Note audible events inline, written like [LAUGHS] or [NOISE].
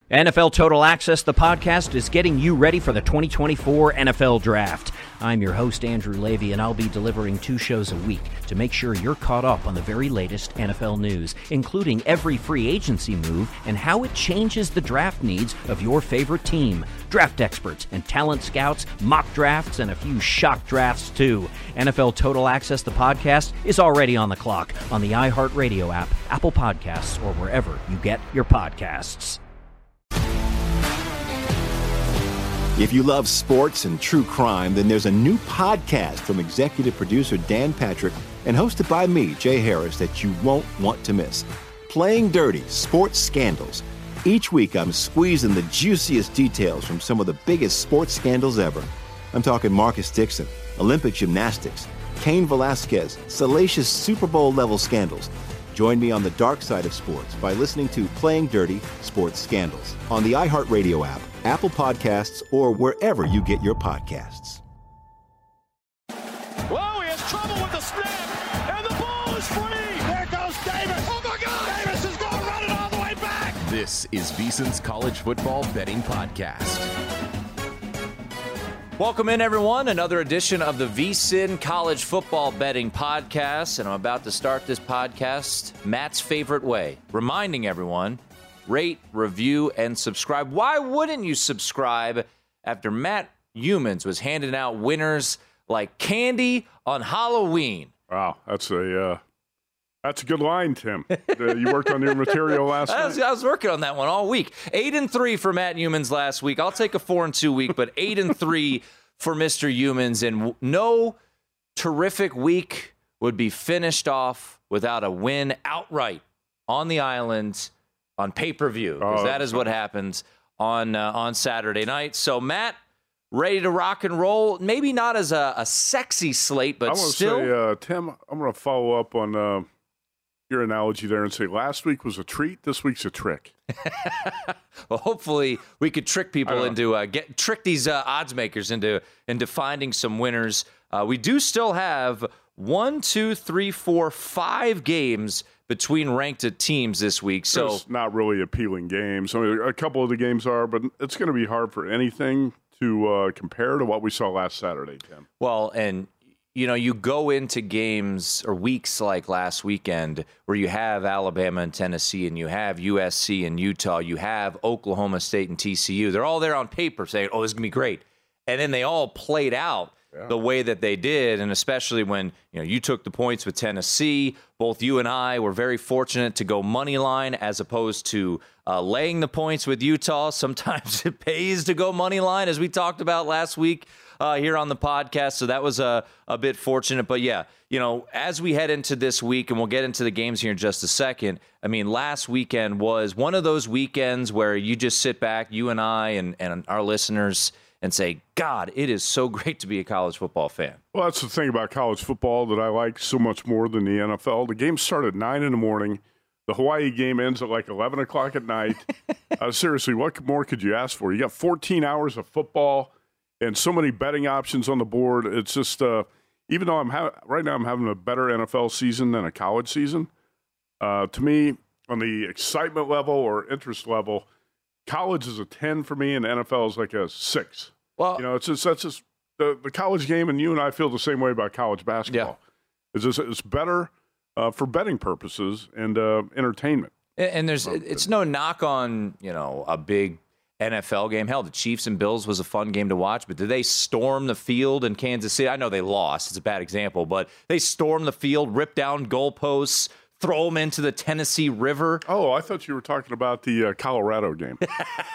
NFL Total Access, the podcast, is getting you ready for the 2024 NFL Draft. I'm your host, Andrew Levy, and I'll be delivering two shows a week to make sure you're caught up on the very latest NFL news, including every free agency move and how it changes the draft needs of your favorite team. Draft experts and talent scouts, mock drafts, and a few shock drafts, too. NFL Total Access, the podcast, is already on the clock on the iHeartRadio app, Apple Podcasts, or wherever you get your podcasts. If you love sports and true crime, then there's a new podcast from executive producer Dan Patrick and hosted by me, Jay Harris, that you won't want to miss. Playing Dirty Sports Scandals. Each week, I'm squeezing the juiciest details from some of the biggest sports scandals ever. I'm talking Marcus Dixon, Olympic gymnastics, Cain Velasquez, salacious Super Bowl level scandals. Join me on the dark side of sports by listening to Playing Dirty Sports Scandals on the iHeartRadio app, Apple Podcasts, or wherever you get your podcasts. Whoa, he has trouble with the snap, and the ball is free. There goes Davis. Oh my God! Davis is going to run it all the way back. This is VSiN's College Football Betting Podcast. Welcome in, everyone. Another edition of the VSIN College Football Betting Podcast. And I'm about to start this podcast Matt's favorite way, reminding everyone rate, review, and subscribe. Why wouldn't you subscribe after Matt Youmans was handing out winners like candy on Halloween? Wow, that's a uh, that's a good line, Tim. You worked on your material [LAUGHS] last I was. I was working on that one all week. Eight and three for Matt Youmans last week. I'll take a four and two week, but eight and three [LAUGHS] for Mr. Youmans. And no terrific week would be finished off without a win outright on the island on pay per view. Because Oh, that is what happens on uh, on Saturday night. So Matt, ready to rock and roll? Maybe not as a, a sexy slate, I but to still. say, uh, Tim, I'm going to follow up on uh, your analogy there and say last week was a treat. This week's a trick. [LAUGHS] Well, hopefully we could trick people into uh, get trick these uh, odds makers into into finding some winners. Uh, we do still have one, two, three, four, five games between ranked teams this week. So There's not really appealing games. I mean, a couple of the games are, but it's going to be hard for anything to uh, compare to what we saw last Saturday, Tim. well, and you know, you go into games or weeks like last weekend where you have Alabama and Tennessee, and you have USC and Utah, you have Oklahoma State and TCU. They're all there on paper saying, "Oh, this is gonna be great," and then they all played out the way that they did, and especially when you know you took the points with Tennessee. Both you and I were very fortunate to go money line as opposed to uh, laying the points with Utah. [LAUGHS] Sometimes it pays to go money line, as we talked about last week uh, here on the podcast. So that was a, a bit fortunate. But yeah, you know, as we head into this week, and we'll get into the games here in just a second. I mean, last weekend was one of those weekends where you just sit back, you and I and, and our listeners, and say, God, it is so [LAUGHS] great to be a college football fan. Well, that's the thing about college football that I like so much more than the NFL. The game started at nine in the morning. The Hawaii game ends at like eleven o'clock at night. [LAUGHS] uh, seriously, what more could you ask for? You got 14 hours of football and so many betting options on the board. It's just, uh, even though I'm ha- right now, I'm having a better NFL season than a college season. Uh, to me, on the excitement level or interest level, college is a 10 for me, and NFL is like a six. Well, You know, it's just that's just the, the college game, and you and I feel the same way about college basketball. Yeah. It's just it's better uh, for betting purposes and uh, entertainment. And and there's it's no knock on you know a big NFL game. Hell, the Chiefs and Bills was a fun game to watch, but did they storm the field in Kansas City? I know they lost. It's a bad example, but they stormed the field, ripped down goalposts, throw them into the Tennessee River. Oh, I thought you were talking about the uh, Colorado game.